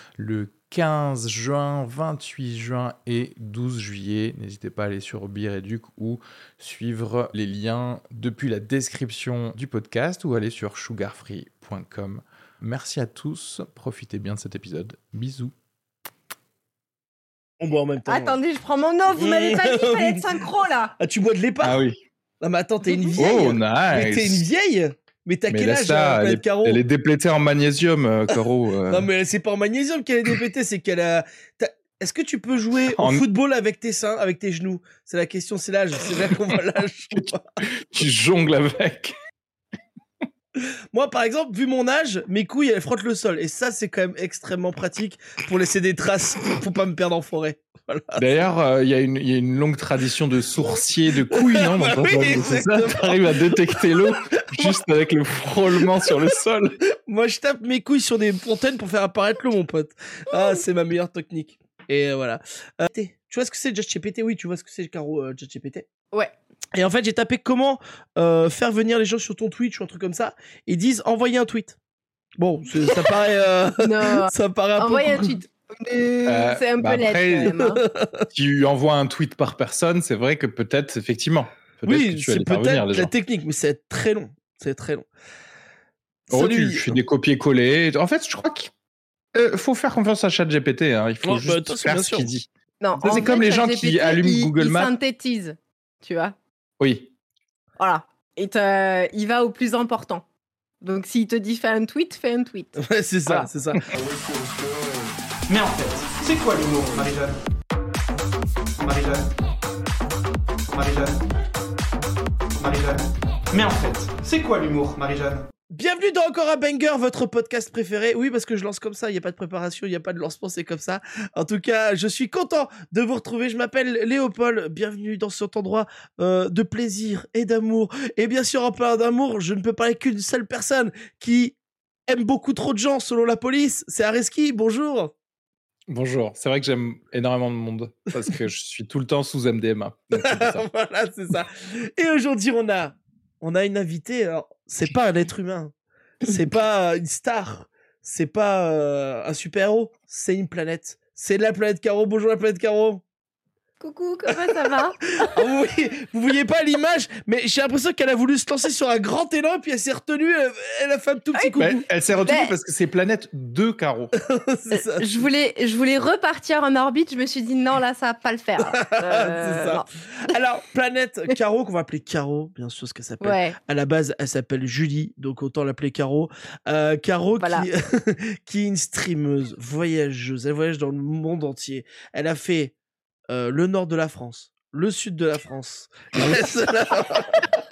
Le 15 juin, 28 juin et 12 juillet. N'hésitez pas à aller sur Bireduc ou suivre les liens depuis la description du podcast ou aller sur sugarfree.com. Merci à tous, profitez bien de cet épisode. Bisous. On boit en même temps. Attendez, je prends mon nom, vous m'avez pas dit, il fallait être synchro là. Ah, tu bois de l'épargne oui. Non, mais attends, t'es une vieille. Oh Mais t'es une nice. vieille Mais t'as Mais quel âge, laisse-la, elle, euh, Planète est, Caro elle est déplétée en magnésium, euh, Caro. euh. Non, mais c'est pas en magnésium qu'elle est dépétée, c'est qu'elle a. t'as- Est-ce que tu peux jouer au En- football avec tes seins, avec tes genoux C'est la question, c'est l'âge. C'est là qu'on voit l'âge. Tu jongles avec. Moi, par exemple, vu mon âge, mes couilles, elles frottent le sol. Et ça, c'est quand même extrêmement pratique pour laisser des traces, pour pas me perdre en forêt. D'ailleurs, euh, il y, a une- il y a une longue tradition de sourcier de couilles, hein, non Bah dans- oui, dans- c'est ça, exactement. T'arrives à détecter l'eau juste avec le frôlement sur le sol. Moi, je tape mes couilles sur des fontaines pour faire apparaître l'eau, mon pote. Ah, c'est ma meilleure technique. Et euh, voilà. Euh, tu vois ce que c'est ChatGPT Oui, tu vois ce que c'est, Caro, euh, ChatGPT Ouais. Et en fait, j'ai tapé comment euh, faire venir les gens sur ton Twitch ou un truc comme ça. Ils disent envoyer un tweet. Bon, c'est- ça paraît, euh, Non, ça paraît un envoyez un peu. tweet. Euh, C'est un bah peu laid après- quand même. hein. tu envoies un tweet par personne, c'est vrai que peut-être, effectivement. Peut-être que Oui, tu vas c'est les faire venir, peut-être les la gens. technique, mais c'est très long. C'est très long. Oh, tu Salut. fais des copier-coller. En fait, je crois qu'il euh, faut faire confiance à ChatGPT. Hein. Il faut Oh, bah, juste attention, faire bien ce sûr. qu'il dit. Non, Ça, c'est en comme les gens ChatGPT, qui allument il- Google Maps. Il synthétise, tu vois. Oui. Voilà. Et te- il va au plus important. Donc s'il te dit fais un tweet, fais un tweet. Ouais, c'est ça, Voilà. c'est ça. Mais en fait, c'est quoi l'humour, Marie-Jeanne Marie-Jeanne Marie-Jeanne Marie-Jeanne Mais en fait, c'est quoi l'humour, Marie-Jeanne Bienvenue dans Encore un Banger, votre podcast préféré. Oui, parce que je lance comme ça, il n'y a pas de préparation, il n'y a pas de lancement, c'est comme ça. En tout cas, je suis content de vous retrouver. Je m'appelle Léopold. Bienvenue dans cet endroit euh, de plaisir et d'amour. Et bien sûr, en parlant d'amour, je ne peux parler qu'une seule personne qui aime beaucoup trop de gens, selon la police. C'est Areski, bonjour. Bonjour. C'est vrai que j'aime énormément de monde parce que je suis tout le temps sous MDMA. Donc, c'est pour ça. voilà, c'est ça. Et aujourd'hui, on a, on a une invitée. Alors, c'est pas un être humain, c'est pas euh, une star, c'est pas euh, un super héros, c'est une planète. C'est la planète Caro. Bonjour la planète Caro. Coucou, comment ça va Ah, vous, voyez, vous voyez pas l'image, mais j'ai l'impression qu'elle a voulu se lancer sur un grand élan, puis elle s'est retenue. Elle, elle a fait un tout petit coup. Mais Bah, elle s'est retenue Mais- parce que c'est planète 2 carreaux. c'est ça. Euh, je voulais, je voulais repartir en orbite, je me suis dit non, là, ça va pas le faire. Euh, C'est ça. Alors, planète Caro, qu'on va appeler Caro, bien sûr, ce qu'elle non. s'appelle. Ouais, À la base, elle s'appelle Julie, donc autant l'appeler Caro. Euh, Caro Voilà. qui, qui est une streameuse, voyageuse. Elle voyage dans le monde entier. Elle a fait euh, le nord de la France, le sud de la France. L'est de la- Ah